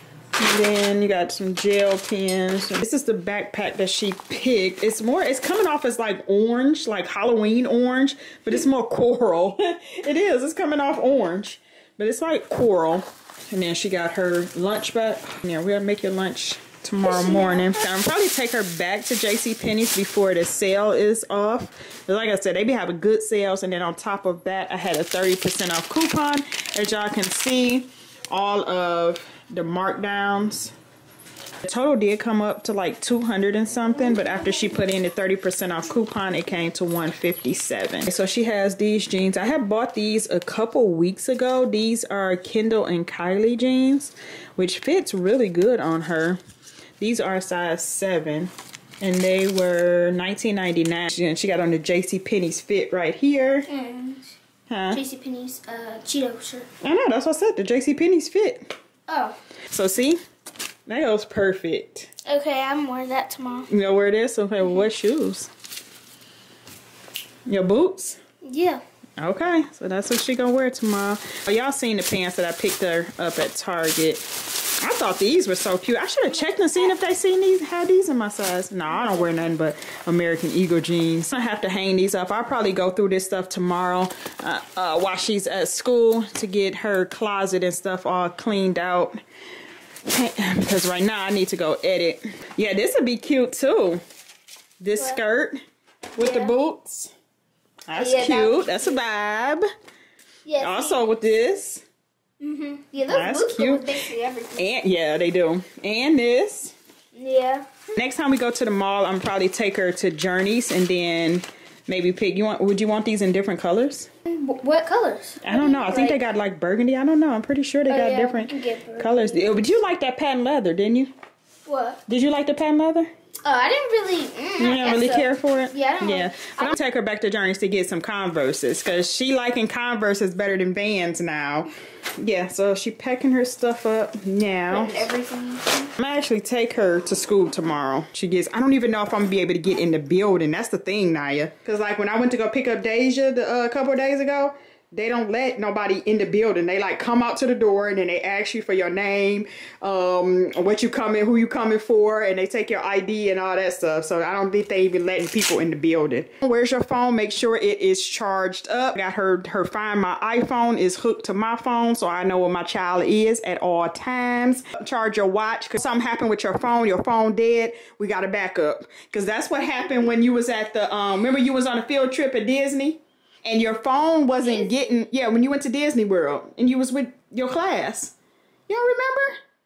Then you got some gel pens. This is the backpack that she picked. It's more, it's coming off as like orange, like Halloween orange, but it's more coral. it is, it's coming off orange, but it's like coral. And then she got her lunch bag. Yeah, we'll make your lunch tomorrow morning. I'll probably take her back to J.C. Penney's before the sale is off. But like I said, they be having good sales. And then on top of that, I had a 30% off coupon. As y'all can see, all of the markdowns. The total did come up to like 200 and something, but after she put in the 30% off coupon, it came to 157. So she has these jeans. I had bought these a couple weeks ago. These are Kendall and Kylie jeans, which fits really good on her. These are size 7 and they were 19.99 and she got on the JC Penney's fit right here. And huh? JC Penney's uh, Cheeto shirt. I know, that's what I said, the JC Penney's fit. Oh. So see, that goes perfect. Okay, I'm wearing that tomorrow. You know where it is? Okay, well, what shoes? Your boots? Yeah. Okay, so that's what she gonna wear tomorrow. Oh, y'all seen the pants that I picked her up at Target. I thought these were so cute. I should have checked and seen if they seen these, had these in my size. No, I don't wear nothing but American Eagle jeans. I have to hang these up. I'll probably go through this stuff tomorrow uh, uh, while she's at school to get her closet and stuff all cleaned out. Because right now I need to go edit. Yeah, this would be cute too. This what? skirt with yeah. the boots. That's yeah, cute. That's a vibe. Yeah. Also with this. Mm-hmm. Yeah, those That's boots cute. basically everything. And yeah, they do. And this. Yeah. Next time we go to the mall, I'm probably take her to Journeys and then maybe pick. You want? Would you want these in different colors? What colors? I don't know. I think they got like burgundy. I don't know. I'm pretty sure they oh, got yeah, different colors. But you like that patent leather, didn't you? What? Did you like the patent leather? Oh, I didn't really. Mm, you didn't really so. care for it. Yeah. yeah. But I'm take her back to Journeys to get some Converses because she liking Converses better than Vans now. Yeah. So she packing her stuff up now. everything. I'm actually take her to school tomorrow. She gets. I don't even know if I'm gonna be able to get in the building. That's the thing, Niyah. Because like when I went to go pick up Dejah the, uh, a couple of days ago, they don't let nobody in the building. They like come out to the door and then they ask you for your name, um, what you coming, who you coming for, and they take your ID and all that stuff. So I don't think they even letting people in the building. Where's your phone? Make sure it is charged up. Got her her find my iPhone is hooked to my phone, so I know where my child is at all times. Charge your watch because something happened with your phone. Your phone dead. We got to back up because that's what happened when you was at the. Um, remember you was on a field trip at Disney and your phone wasn't getting yeah when you went to Disney World and you was with your class. You don't remember?